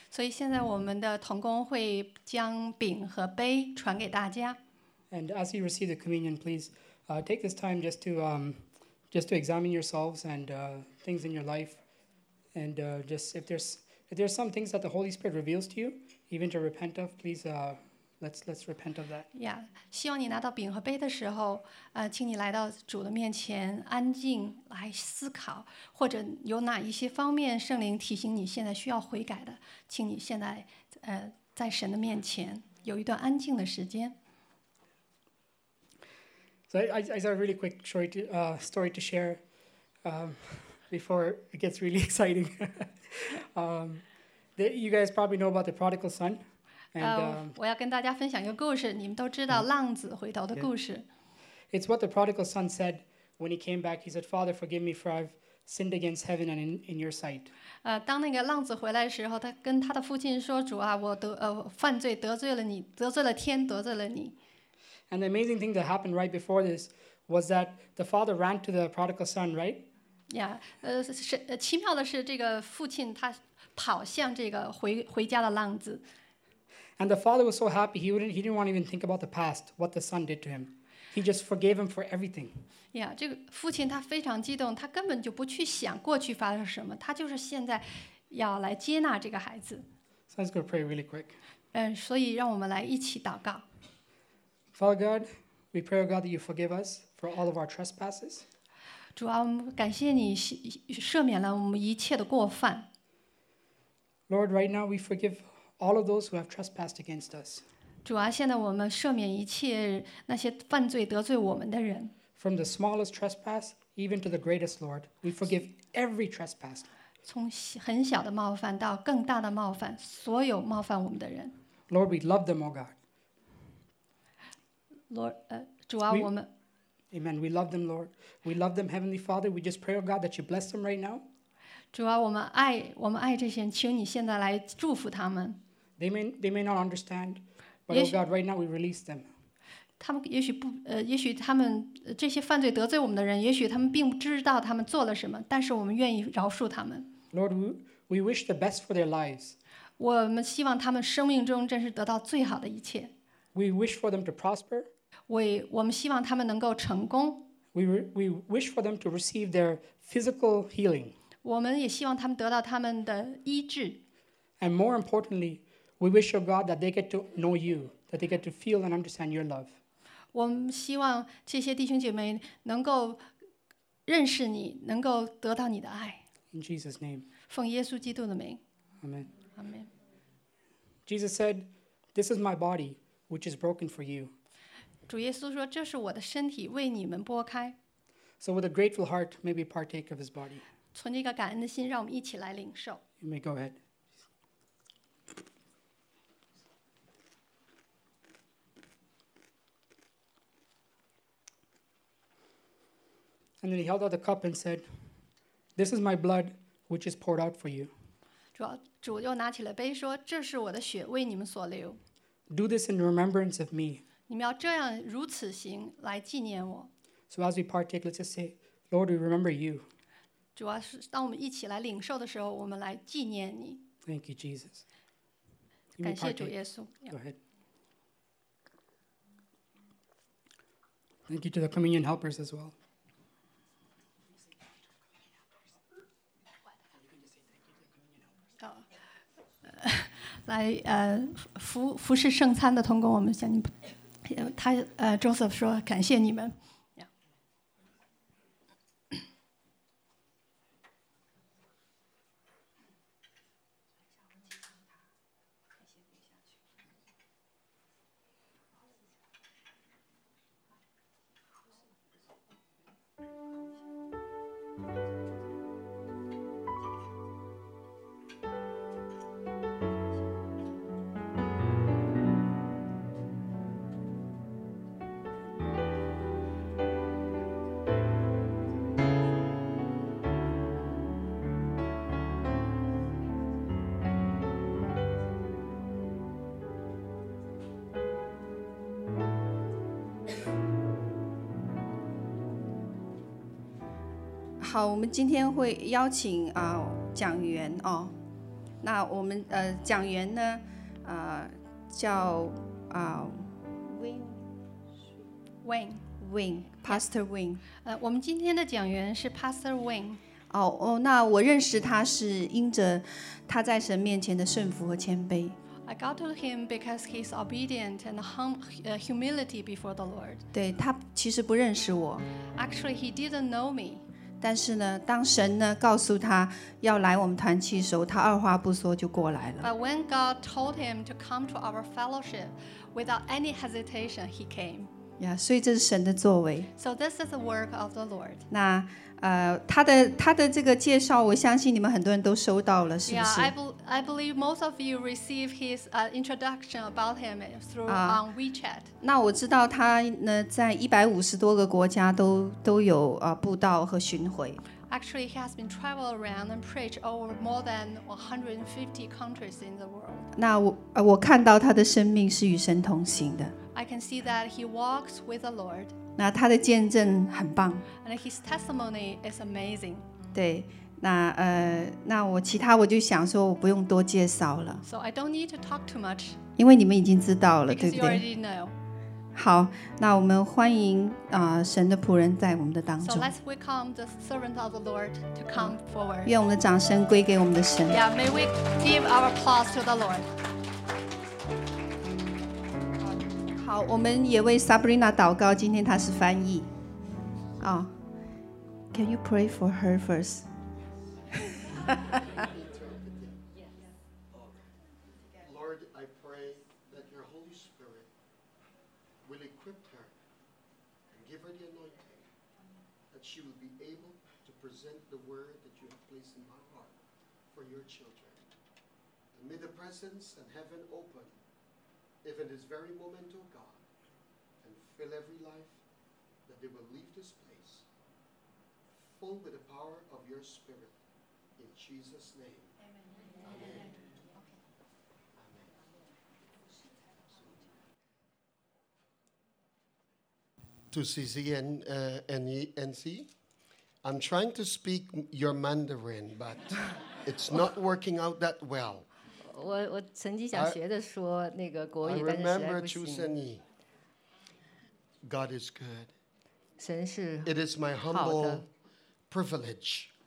所以现在我们的童工会将饼和杯传给大家。 And as you receive the communion, please uh, take this time just to um, just to examine yourselves and uh, things in your life, and uh, just if there's if there's some things that the Holy Spirit reveals to you, even to repent of, please uh, let's let's repent of that. 呀希望你拿到饼和杯的时候，呃，请你来到主的面前，安静来思考，或者有哪一些方面圣灵提醒你现在需要悔改的，请你现在呃在神的面前有一段安静的时间。 So I, I, I got a really quick story to, uh, story to share um, before it gets really exciting. um, the, you guys probably know about the prodigal son, and 呃 um,，我要跟大家分享一个故事，你们都知道浪子回头的故事。 It's what the prodigal son said when he came back. He said, Father, forgive me, for I've sinned against heaven and in, in your sight. 呃，当那个浪子回来的时候，他跟他的父亲说：“主啊，我得呃犯罪得罪了你，得罪了天，得罪了你。 And the amazing thing that happened right before this was that the father ran to the prodigal son, right? ”呀，呃，是呃奇妙的是，这个父亲他跑向这个回回家的浪子， And the father was so happy he wouldn't he didn't want to even think about the past, what the son did to him. He just forgave him for everything. 呀，这个父亲他非常激动，他根本就不去想过去发生什么，他就是现在要来接纳这个孩子。 So let's go pray really quick. 嗯，所以让我们来一起祷告。 Father God, we pray, O God, that you forgive us for all of our trespasses. 主啊，我们感谢你赦赦免了我们一切的过犯。 Lord, right now we forgive all of those who have trespassed against us. 主啊，现在我们赦免一切那些犯罪得罪我们的人， From the smallest trespass, even to the greatest Lord. We forgive every trespass. 从小很小的冒犯到更大的冒犯，所有冒犯我们的人， Lord, we love them, O God. 罗呃，主啊， We- 我们 Amen. We love them, Lord. We love them, Heavenly Father. We just pray, oh God, that you bless them right now. 主啊，我们爱我们爱这些人，求你现在来祝福他们。 They may they may not understand, but Yes. oh God, right now we release them. 他们也许不呃，也许他们呃这些犯罪得罪我们的人，也许他们并不知道他们做了什么，但是我们愿意饶恕他们。 Lord, we, we wish the best for their lives. 我们希望他们生命中真是得到最好的一切。 We wish for them to prosper. 为我们希望他们能够成功， We, re- we wish for them to receive their physical healing. 我们也希望他们得到他们的医治。 And more importantly, we wish, oh God, that they get to know you, that they get to feel and understand your love. 我们希望这些弟兄姐妹能够认识你，能够得到你的爱。 In Jesus' name, 奉耶稣基督的名， amen. 阿门。 Jesus said, This is my body, which is broken for you. 主耶稣说：“这是我的身体，为你们拨开。 So, with a grateful heart, may we partake of his body. ”存着一个感恩的心，让我们一起来领受。 You may go ahead. And then he held out the cup and said, This is my blood, which is poured out for you. 主要主又拿起了杯，说：“这是我的血，为你们所流。 Do this in remembrance of me. 你们要这样如此行，来纪念我。 So, as we partake, let's just say, Lord, we remember you. ”主要是当我们一起来领受的时候，我们来纪念你。 Thank you, Jesus. You may 感谢主 partake. 耶稣。 Go ahead. Thank you to the communion helpers as well. Yeah. 来呃服服侍圣餐的同工，我们向你，呃他呃 Joseph 说感谢你们。Yeah. Amen 好，我们今天会邀请啊、讲员哦，那我们呃讲员呢，呃叫啊、Wing Wayne， Wing Pastor Wing 呃，我们今天的讲员是 Pastor Wayne。哦哦，那我认识他是因着他在神面前的顺服和谦卑。 I got to him because he's obedient and hum, uh, humility before the Lord. 对他其实不认识我， Actually, he didn't know me, 但是呢，当神呢告诉他要来我们团契的时候，他二话不说就过来了。 but when God told him to come to our fellowship, without any hesitation, he came. 呀所以这是神的作为。 So this is the work of the Lord. 那呃，他的他的这个介绍，我相信你们很多人都收到了，是不 Yeah, 是 I, bel I believe most of you receive his uh, introduction about him eh, through Ah. on WeChat. 那我知道他呢，在一百五十多个国家都都有啊、呃、布道和巡回。 Actually, he has been traveled around and preached over more than 150 countries in the world. 那我呃我看到他的生命是与神同行的， I can see that he walks with the Lord, 那他的见证很棒。 and his testimony is amazing. 对，那呃，那我其他我就想说，我不用多介绍了， So I don't need to talk too much 因为你们已经知道了，对不 because you 对？ already know. 好，那我们欢迎啊、呃神的仆人在我们的当 So 中， let's welcome the servant of the Lord to come forward. 愿我们的掌声归给我们的神。 Yeah, may we give our applause to the Lord. 好，我们也为 Sabrina 祷告，今天她是翻译。啊、c a n you pray for her first？ Lord, I pray that your Holy Spirit will equip her and give her the anointing that she will be able to present the word that you have placed in my heart for your children. And may the presence of heaven open, even this very moment, O God, and fill every life that they will leave this place full with the power of your spirit. In Jesus' name. Amen. Amen. to CCN uh, and E- NC. I'm trying to speak m- your Mandarin, but it's not working out that well. 我我曾经想 I- 学着说那个国 I 语，但是实在 remember 不 Chu 行。 Sen Yi. God is good. 神是， It is my humble privilege